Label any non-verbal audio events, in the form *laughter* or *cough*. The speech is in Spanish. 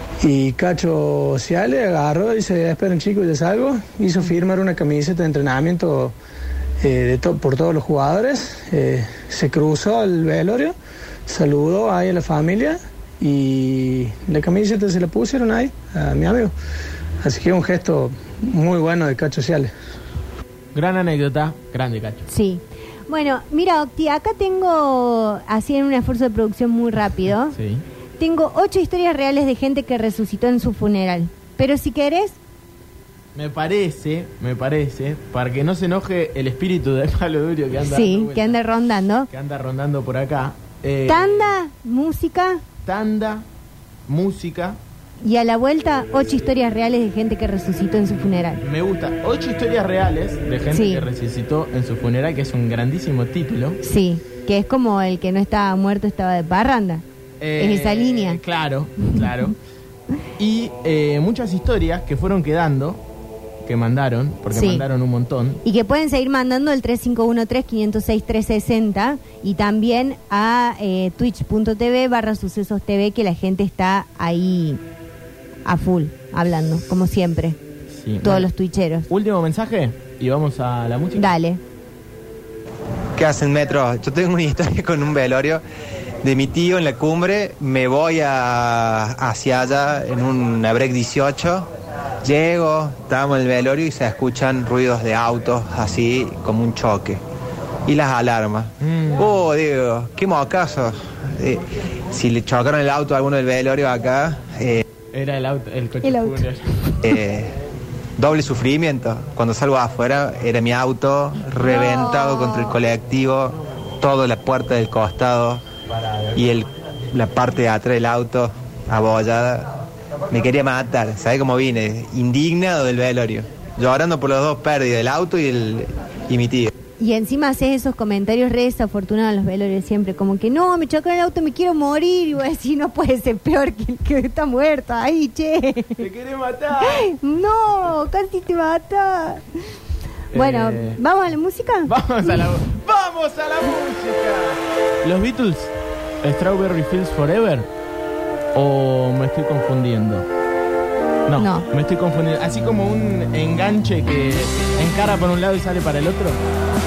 Y Cacho Ciale agarró y dice, esperen chicos, les algo. Hizo firmar una camiseta de entrenamiento eh, de to- por todos los jugadores. Eh, se cruzó al velorio, saludó ahí a la familia y la camiseta se la pusieron ahí a mi amigo. Así que un gesto muy bueno de Cacho Ciale. Gran anécdota, grande Cacho. Sí. Bueno, mira, Octi, acá tengo, así en un esfuerzo de producción muy rápido, Sí. tengo ocho historias reales de gente que resucitó en su funeral. Pero si querés, Me parece, me parece, para que no se enoje el espíritu de Pablo Durio que anda, sí, dando que anda rondando. vueltas, que anda rondando por acá. eh, Tanda, música. Tanda. música. Y a la vuelta, ocho historias reales de gente que resucitó en su funeral. Me gusta. Ocho historias reales de gente Sí. que resucitó en su funeral, que es un grandísimo título. Sí, que es como el que no estaba muerto estaba de parranda. Eh, es esa línea. Claro, claro. y eh, muchas historias que fueron quedando, que mandaron, porque Sí. mandaron un montón. Y que pueden seguir mandando el 3513-506-360 y también a eh, twitch.tv barra sucesos TV que la gente está ahí a full hablando, como siempre. Sí, Todos bueno. los twitcheros. Último mensaje y vamos a la música. Dale. ¿Qué hacen metro? Yo tengo una historia con un velorio de mi tío en la cumbre. Me voy a, hacia allá en una break 18. Llego, estamos en el velorio y se escuchan ruidos de autos así como un choque. Y las alarmas. Oh, digo, qué mocaso. Eh, si le chocaron el auto a alguno del velorio acá, eh, Era el auto, el coche El auto. funeral. eh, doble sufrimiento. Cuando salgo afuera, era mi auto reventado contra el colectivo, toda la puerta del costado y el- la parte de atrás del auto abollada. Me quería matar, ¿sabes cómo vine? Indignado del velorio, llorando por los dos pérdidas, el auto y, el, y mi tío. Y encima haces esos comentarios re desafortunados en los velorios siempre, como que no, me chocaron el auto, me quiero morir. Y vos decís, no puede ser peor que el que está muerto. Ay, che. Te quiere matar. *laughs* No, casi te mata. Bueno, Eh. ¿vamos a la música? *laughs* Vamos a la, vamos a la música. Los Beatles, Strawberry Fields Forever. ¿O me estoy confundiendo? No, No. me estoy confundiendo. Así como un enganche que encara por un lado y sale para el otro.